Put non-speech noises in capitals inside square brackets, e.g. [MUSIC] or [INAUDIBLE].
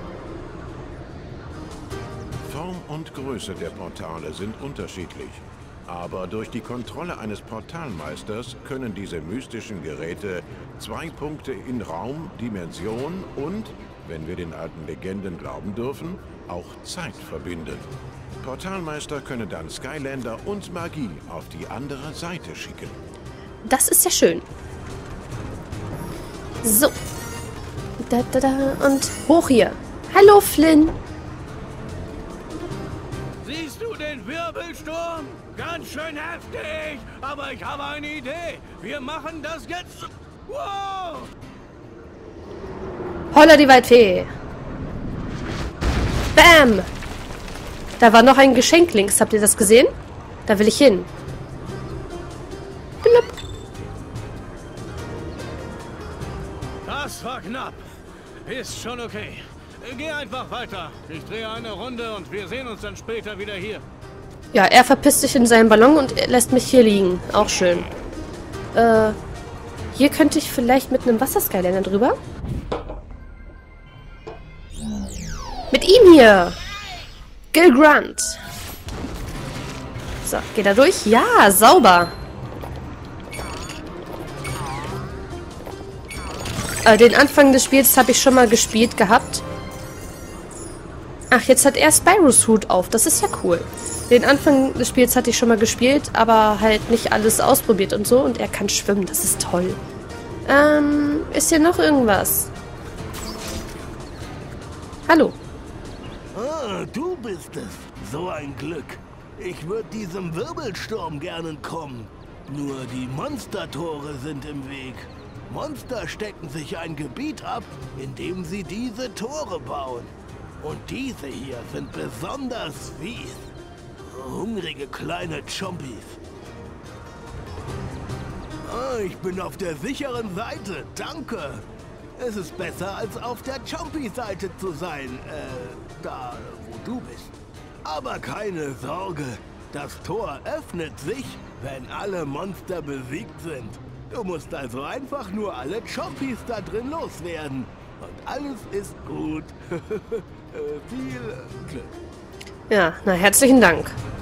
Größe der Portale sind unterschiedlich. Aber durch die Kontrolle eines Portalmeisters können diese mystischen Geräte zwei Punkte in Raum, Dimension und, wenn wir den alten Legenden glauben dürfen, auch Zeit verbinden. Portalmeister können dann Skylander und Magie auf die andere Seite schicken. Das ist ja schön. So. Da, da, da. Und hoch hier. Hallo, Flynn. Wirbelsturm? Ganz schön heftig. Aber ich habe eine Idee. Wir machen das jetzt. Wow! Holla die Waldfee. Bam. Da war noch ein Geschenk links. Habt ihr das gesehen? Da will ich hin. Blub. Das war knapp. Ist schon okay. Geh einfach weiter. Ich drehe eine Runde und wir sehen uns dann später wieder hier. Ja, er verpisst sich in seinen Ballon und lässt mich hier liegen. Auch schön. Äh, hier könnte ich vielleicht mit einem Wasserskylander drüber. Mit ihm hier. Gil Grant. So, geht er durch? Ja, sauber. Äh, den Anfang des Spiels habe ich schon mal gespielt gehabt. Ach, jetzt hat er Spyros Hut auf. Das ist ja cool. Den Anfang des Spiels hatte ich schon mal gespielt, aber halt nicht alles ausprobiert und so. Und er kann schwimmen. Das ist toll. Ähm, ist hier noch irgendwas? Hallo. Ah, du bist es. So ein Glück. Ich würde diesem Wirbelsturm gern entkommen. Nur die Monstertore sind im Weg. Monster stecken sich ein Gebiet ab, in dem sie diese Tore bauen. Und diese hier sind besonders fies. Hungrige kleine Chompies. Ah, ich bin auf der sicheren Seite. Danke. Es ist besser, als auf der Chompy-Seite zu sein. Äh, da, wo du bist. Aber keine Sorge. Das Tor öffnet sich, wenn alle Monster besiegt sind. Du musst also einfach nur alle Chompys da drin loswerden. Und alles ist gut. [LAUGHS] viel Glück. Ja, na, herzlichen Dank.